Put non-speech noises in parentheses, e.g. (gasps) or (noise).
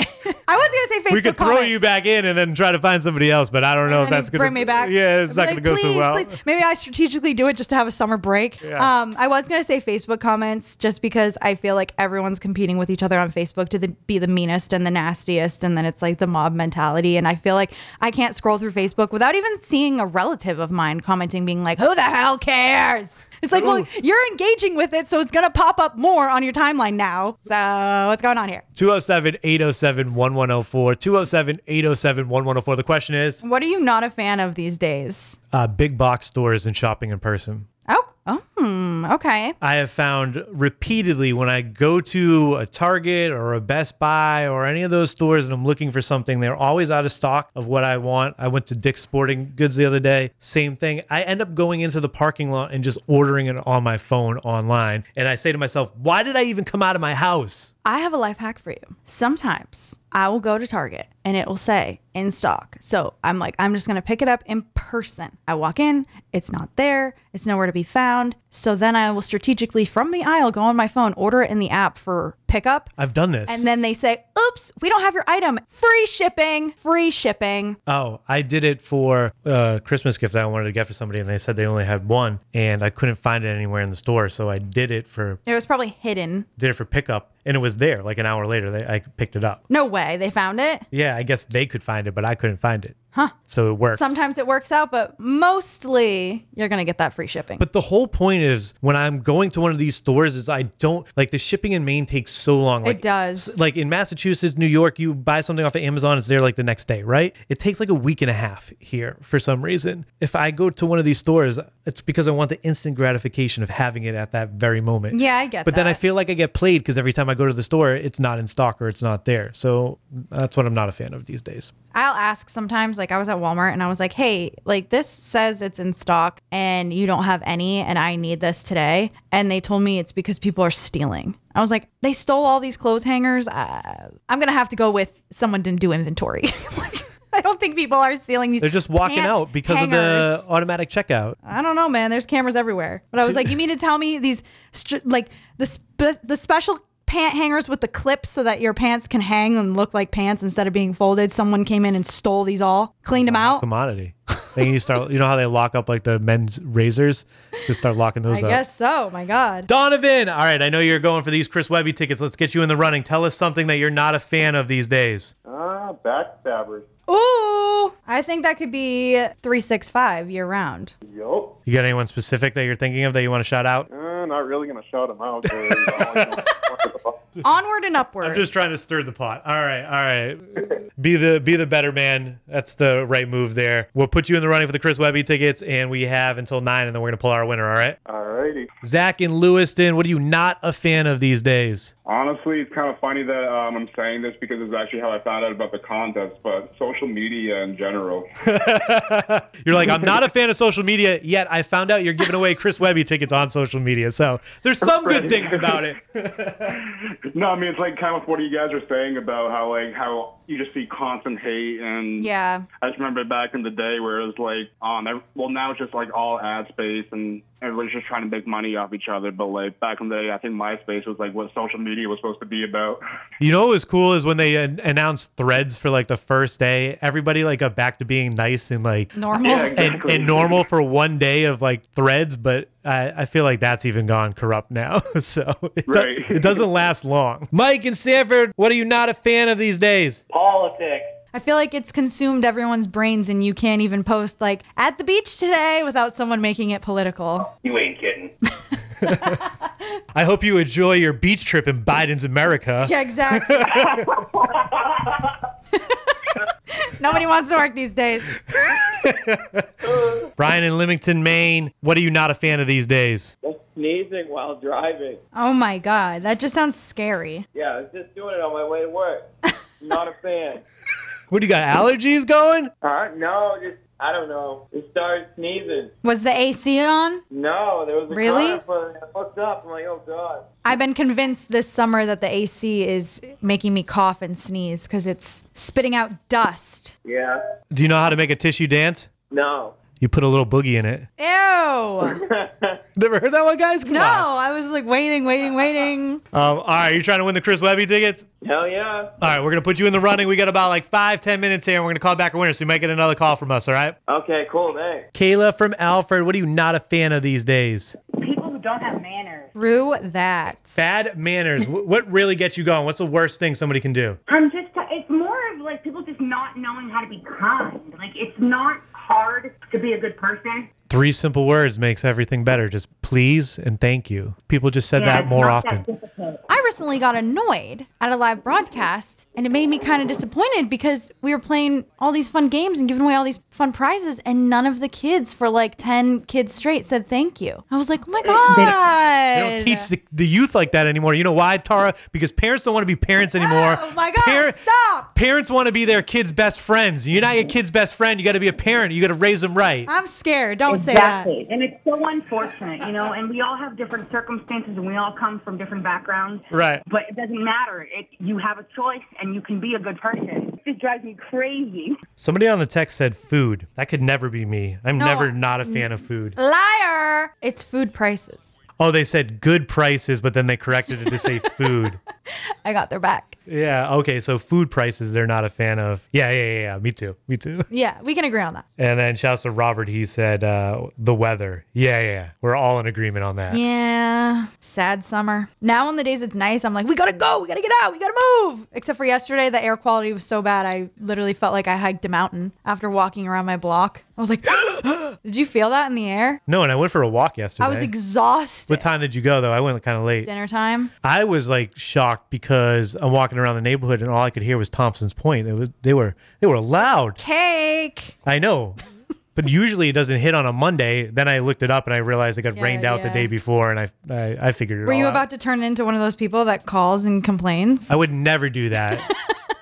I was gonna say Facebook. we could throw comments. you back in and then try to find somebody else, but I don't know And if then that's gonna bring me back. Yeah, it's I'd not be gonna go like, so "Please, well. please." Maybe I strategically do it just to have a summer break. Yeah. Um, I was gonna say Facebook comments just because I feel like everyone's competing with each other on Facebook to the, be the meanest and the nastiest, and then it's like the mob mentality. And I feel like I can't scroll through Facebook without even seeing a relative of mine commenting, being like, "Who the hell cares?" It's like, well, you're engaging with it, so it's gonna pop up more on your timeline now. So what's going on here? 207 807 1104. 207 807 1104. The question is What are you not a fan of these days? uh, big box stores and shopping in person. Oh, oh, hmm, okay. I have found repeatedly when I go to a Target or a Best Buy or any of those stores and I'm looking for something, they're always out of stock of what I want. I went to Dick's Sporting Goods the other day, same thing. I end up going into the parking lot and just ordering it on my phone online. And I say to myself, why did I even come out of my house? I have a life hack for you. Sometimes I will go to Target and it will say in stock. So I'm like, I'm just going to pick it up in person. I walk in, it's not there, it's nowhere to be found. So then I will strategically from the aisle go on my phone, order it in the app for pickup. I've done this. And then they say, oops, we don't have your item. Free shipping, free shipping. Oh, I did it for a Christmas gift that I wanted to get for somebody, and they said they only had one, and I couldn't find it anywhere in the store. So I did it for It was probably hidden. did it for pickup, and it was there. Like an hour later, they, I picked it up. No way they found it. Yeah, I guess they could find it, but I couldn't find it. Huh? So it worked. Sometimes it works out, but mostly you're going to get that free shipping. But the whole point is when I'm going to one of these stores is I don't like the shipping in Maine takes so long. Like, does. s- Like in Massachusetts, New York, you buy something off of Amazon, it's there like the next day, right? It takes like a week and a half here for some reason. If I go to one of these stores, it's because I want the instant gratification of having it at that very moment. Yeah, I get But then I that. feel like I get played because every time I go to the store, it's not in stock or it's not there. So that's what I'm not a fan of these days. I'll ask sometimes, like I was at Walmart and I was like, hey, like this says it's in stock and you don't have any and I need this today. And they told me it's because people are stealing. I was like, they stole all these clothes hangers. Uh, I'm going to have to go with someone didn't do inventory. (laughs) like, I don't think people are stealing these. They're just walking pant out because hangers. Oh. of the automatic checkout. I don't know, man. There's cameras everywhere. But I was like, you mean to tell me these, str- like the spe- the special pant hangers with the clips so that your pants can hang and look like pants instead of being folded? Someone came in and stole these all, cleaned them out. Commodity. Then you start. You know how they lock up like the men's razors? Just start locking those I up. guess so. Oh My God. Donovan. All right, I know you're going for these Chris Webby tickets. Let's get you in the running. Tell us something that you're not a fan of these days. Ah, backstabbers. Ooh, I think that could be three six five (laughs) year round. Yup. You got anyone specific that you're thinking of that you want to shout out? Uh, not really gonna shout them out. 'cause (laughs) I don't like them. Onward and upward. I'm just trying to stir the pot. All right, all right. Be the be the better man. That's the right move there. We'll put you in the running for the Chris Webby tickets, and we have until nine, and then we're gonna pull our winner. All right. Alrighty. Zach in Lewiston, what are you not a fan of these days? Honestly, it's kind of funny that um, I'm saying this because it's actually how I found out about the contest, but social media in general. You're like, I'm not a fan of social media, yet I found out you're giving away Chris Webby tickets on social media. So there's some good things about it. no, I mean it's like kind of what you guys are saying about how like how you just see constant hate and yeah. I just remember back in the day where it was like on um, well now it's just like all ad space and everybody's just trying to make money off each other, but like back in the day I think MySpace was like what social media was supposed to be about. (laughs) You know what was cool is when they an- announced threads for like the first day, everybody like got back to being nice and like Normal. and, and normal for one day of like threads, but I, I feel like that's even gone corrupt now. (laughs) So it, do- Right. it doesn't last long. Mike and Sanford, what are you not a fan of these days? Politics. I feel like it's consumed everyone's brains and you can't even post like at the beach today without someone making it political. You ain't kidding. I hope you enjoy your beach trip in Biden's America. Yeah, exactly. (laughs) Nobody wants to work these days. Brian in Leamington, Maine, what are you not a fan of these days? Just sneezing while driving. Oh my god, that just sounds scary. Yeah, I was just doing it on my way to (laughs) work. Not a fan. What do you got? Allergies going? Huh? No, just I don't know. Just started sneezing. Was the AC on? No, there was a Really? car in front of me. I looked up. I'm like, oh god. I've been convinced this summer that the AC is making me cough and sneeze because it's spitting out dust. Yeah. Do you know how to make a tissue dance? No. You put a little boogie in it. (laughs) Ew. (laughs) No, Never heard that one, guys? Come on. I was like waiting, waiting, waiting. Um, all right, you're trying to win the Chris Webby tickets? Hell yeah. All right, we're going to put you in the running. We got about like five, ten minutes here, and we're going to call back a winner, so you might get another call from us, all right? Okay. Cool. Thanks. Kayla from Alfred, what are you not a fan of these days? People who don't have manners. Rue that. Bad manners. Wh- what really gets you going? What's the worst thing somebody can do? I'm just, it's more of like people just not knowing how to be kind. Like, it's not hard to be a good person. Three simple words makes everything better. Just please and thank you. People just said Yeah, that it's more not often. that difficult. I recently got annoyed at a live broadcast and it made me kind of disappointed because we were playing all these fun games and giving away all these fun prizes and none of the kids for like 10 kids straight said thank you. I was like, "Oh my god." They don't uh, teach the, the youth like that anymore. You know why, Tara? Because parents don't want to be parents anymore. (laughs) Oh my God, Par- stop. Parents want to be their kids' best friends. You're not your kid's best friend. You got to be a parent. You got to raise them right. I'm scared. Don't Exactly. And it's so unfortunate, you know, and we all have different circumstances and we all come from different backgrounds. Right. But it doesn't matter. It, you have a choice and you can be a good person. It just drives me crazy. Somebody on the text said food. That could never be me. I'm No. never not a fan of food. that. Liar. It's food prices. Oh, they said good prices, but then they corrected it to (laughs) say food. I got their back. Yeah. Okay. So food prices, they're not a fan of. Yeah. Yeah. Yeah. yeah. Me too. Me too. (laughs) Yeah, we can agree on that. And then shouts to Robert. He said uh, the weather. Yeah. Yeah. yeah. We're all in agreement on that. Yeah. Sad summer. Now on the days it's nice, I'm like, we gotta go, we gotta get out, we gotta move. Except for yesterday, the air quality was so bad, I literally felt like I hiked a mountain after walking around my block. I was like, (gasps) did you feel that in the air? No. And I went for a walk yesterday. I was exhausted. What time did you go though? I went kind of late. Dinner time. I was like shocked because I'm walking around the neighborhood and all I could hear was Thompson's Point. It was they were they were loud. Cake. I (laughs) know. But usually it doesn't hit on a Monday. Then I looked it up and I realized it got Yeah, rained out the yeah. day before, and I I, I figured it. Were all you out. about to turn into one of those people that calls and complains? I would never do that.